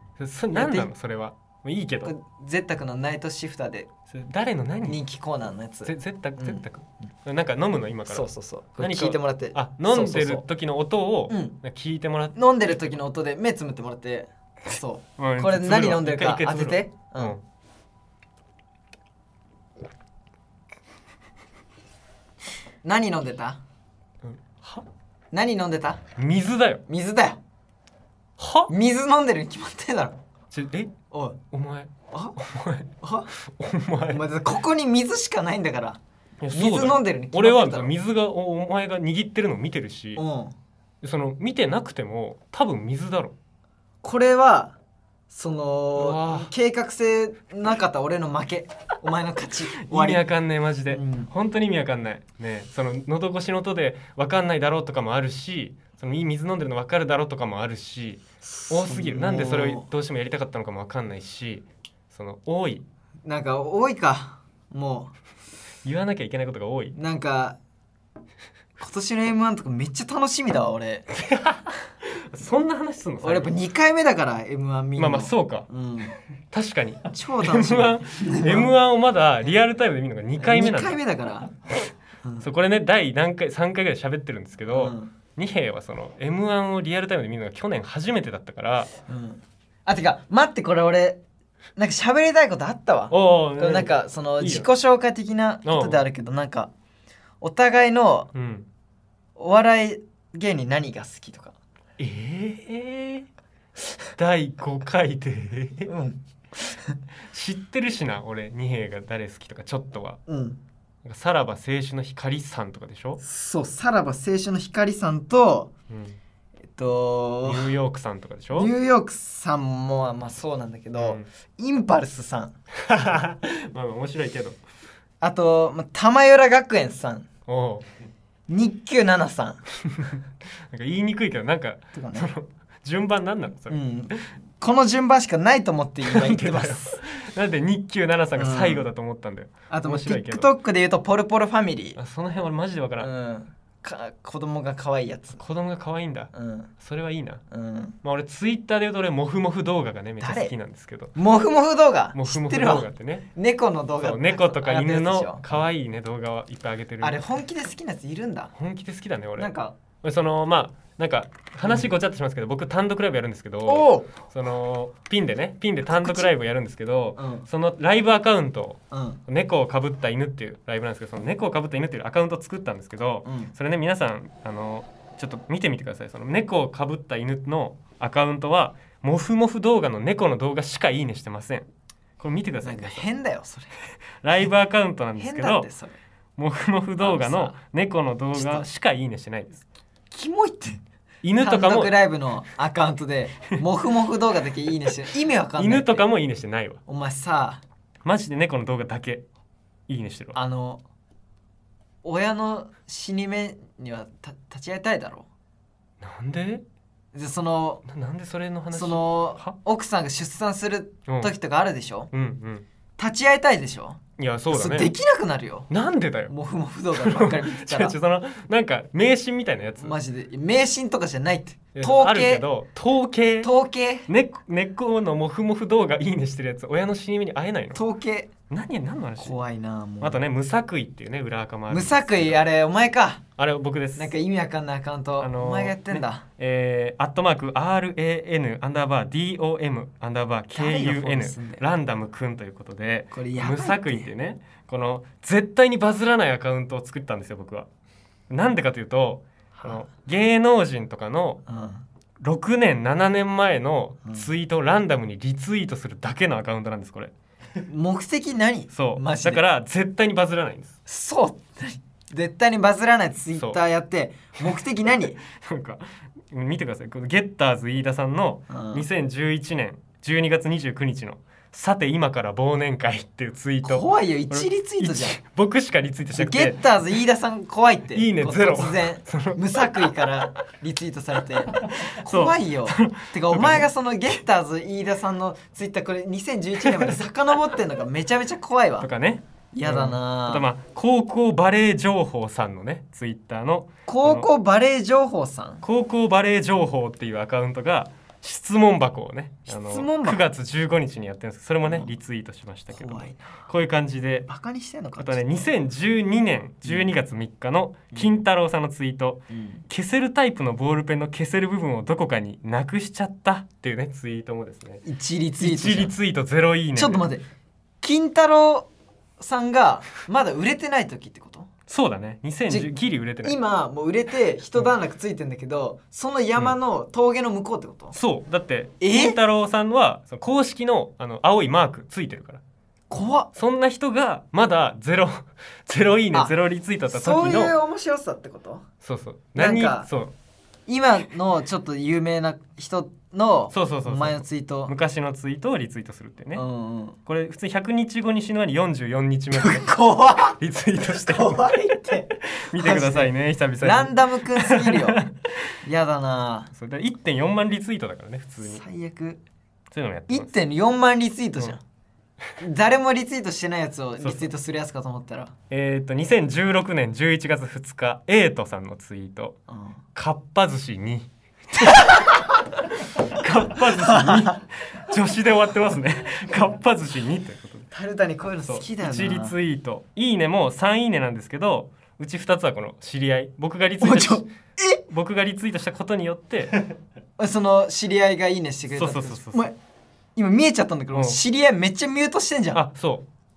そ何なのそれはもういいけこれど絶対のナイトシフターでそれ誰の何人気コーナーのやつぜ絶対絶対、なんか飲むの今からそうそうそうこれ何か聞いてもらってあ飲んそうでそうる時の音をうん聞いてもらって、そう飲んでる時の音で目つむってもらってそうんうこれつぶろ何飲んでるか一当回てて一回つぶろう何飲んでたうん、うんは何飲んでた水だよ水だよは水飲んでるに決まってんだろちょえおいお前あお前あお前お前ここに水しかないんだからいやそうだよ水飲んでるに決俺まっはてんだろ水がおお前が握ってるのを見てるしうんその見てなくても多分水だろこれはそうわのぁ計画性なかった俺の負けお前の勝ち終意わ味わりかんねえマジで、うん本当に意味わかんないねえその喉越しの音でわかんないだろうとかもあるしそのいい水飲んでるのわかるだろうとかもあるし多すぎるなんでそれをどうしてもやりたかったのかもわかんないしその多いなんか多いかも言わなきゃいけないことが多いうなんか今年の m 1とかめっちゃ楽しみだわ俺そんな話すんの俺やっぱ2回目だから m 1見るまのあまあそうかうん確かに超楽しみ M1 M1 をまだリアルタイムで見るのが2回目なん2だ回目だからうんそうこれね第何回3回ぐらい喋ってるんですけうど、ん二平はその m 1をリアルタイムで見るのが去年初めてだったからうんあてか待ってこれ俺なんか喋りたいことあったわおーなんかそのいい自よ己紹介的なことであるけどなんかお互いのうんお笑い芸人何が好きとかええ第5回でうん 知ってるしな俺二平が誰好きとかちょっとはうんなんかさらば青春の光さんとかでしょ、そうさらば青春の光さんとうんえっとニューヨークさんとかでしょニューヨークさんもまあそうなんだけうどん インパルスさんまあまあ面白いけどあとまあ玉浦学園さんおお日給七さんなんか言いにくいけどなんかとかね その順番なんなのそれ、うんこの順番しかないと思って今言ってますなんで日給奈々さんが最後だと思ったんだよ、あともう 面白いけど TikTok で言うとポルポルファミリあその辺俺マジでわからん、ーうんか子供が可愛いやつ子供が可愛いんだうんそれはいいなうんまあ俺ツイッターで言うと俺モフモフ動画がねめっちゃ好きなんですけどモフモフ動画モフ知モフってる動画わってね猫の動画そう猫とかあ犬ったやつでしょの可愛いね動画はいっぱいあげてるあれ本気で好きなやついるんだ本気で好きだね俺なんか俺そのまあなんか話ごちゃっとしますけど、僕単独ライブやるんですけどおおそのピンでねピンで単独ライブやるんですけどうんそのライブアカウントうん猫をかぶった犬っていうライブなんですけどその猫をかぶった犬っていうアカウントを作ったんですけど、うんそれね皆さんあのちょっと見てみてくださいその猫をかぶった犬のアカウントはモフモフ動画の猫の動画しかいいねしてませんこれ見てくださないんか変だよそれライブアカウントなんです変けだっどてそれモフモフ動画あののさ猫の動ちょっと画しかいいねしてないですキモいって犬とか単も独ライブのアカウント でモフモフ動画だけいいねしてる意味わかんない犬とかももいいねしてないわお前さマジで猫の動画だけいいねしてるわあの親の死に目にはた立ち会いたいだろなんででそのななんでそれの話そのは奥さんが出産するうん時とかあるでしょ、うんうん立ち会いたいでしょいやそうだでねきなくなるよなんでだよモフモフ動画ばっかり見て違たうら 違うそのなんか迷信みたいなやつマジで迷信とかじゃないっていや統あるけ計ど統計統計ね猫のモフモフ動画いいねしてるやつ親の死に目に会えないの統計何何の話怖いなもうあとね無作為っていうね裏垢もある無作為あれお前かあれ僕ですなんか意味わかんないアカウント、あのーお前がやってんだ、えー、アットマーク RAN アンダーバー DOM アンダーバー誰がフォローすん KUN だよランダムくんということでこれやばいっ無て作為っていうねこの絶対にバズらないアカウントを作ったんですよ僕はなんでかというとあの芸能人とかのうん6年7年前のツイートをランダムにリツイートするだけのアカウントなんですこれ目的何そうマだジでから絶対にバズらないんです そう何絶対にバズらないツイッターやって目的何、なんか見てくださいこのゲッターズ飯田さんのうん2011年12月29日の「さて今から忘年会」っていうツイート怖いよ一リツイートじゃん一僕しかリツイートしなくゲてッターズ飯田さん怖いっていいねこうゼロ突然その無作為からリツイートされてそう怖い よてかお前がそのゲッターズ飯田さんのツイッターこれ2011年まで遡ってんのがめちゃめちゃ怖いわとかね嫌だあなとまあ高校バレー情報さんのねツイッターの高校バレー情報さん高校バレー情報っていうアカウントが質問箱をねあの質問箱9月15日にやってるんですけどそれもねうんリツイートしましたけども怖いなこういう感じでバカにしてんのかあとね2012年12月3日の金太郎さんのツイートうん消せるタイプのボールペンの消せる部分をどこかになくしちゃったっていうねツイートもですね一リツイートじゃ1んリツイート0いいねちょっとっ待てって金太郎さんがまだ売れてない時ってことそうだねじ2010ギリ売れてない今もう売れて一段落ついてんだけどその山の峠の向こうってこと、そうだってえ金太郎さんはその公式のあの青いマークついてるから怖っそんな人がまだゼロ ゼロいいねあゼロリツイートだったそう時のいう面白さってことそうそうなん何かそう今のちょっと有名な人のそうそうそうそうお前のツイート昔のツイートをリツイートするっていうね、うんうん、これ普通に100日後に死ぬ前に44日目まで怖っリツイートして怖いって 見てくださいね久々にランダムくんすぎる よやだなそれで1.4万リツイートだからね普通に最悪そういうのもやってます1.4万リツイートじゃん、誰もリツイートしてないやつをリツイートするやつかと思ったらえっ、と2016年11月2日エイトさんのツイートうん 「かっぱ寿司にっぱ寿 司に女子で終わってますねかっぱ寿司にということでタルタにこういうのそう好きだよな1リツイート「いいね」も3いいねなんですけどうち2つはこの知り合い僕がリツイーおトちょし僕がリツイートしたことによってその知り合いがいいねしてくれたそうそうそうそうお前今見えちゃったんだけど、うん知り合いめっちゃミュートしてんじゃんあそう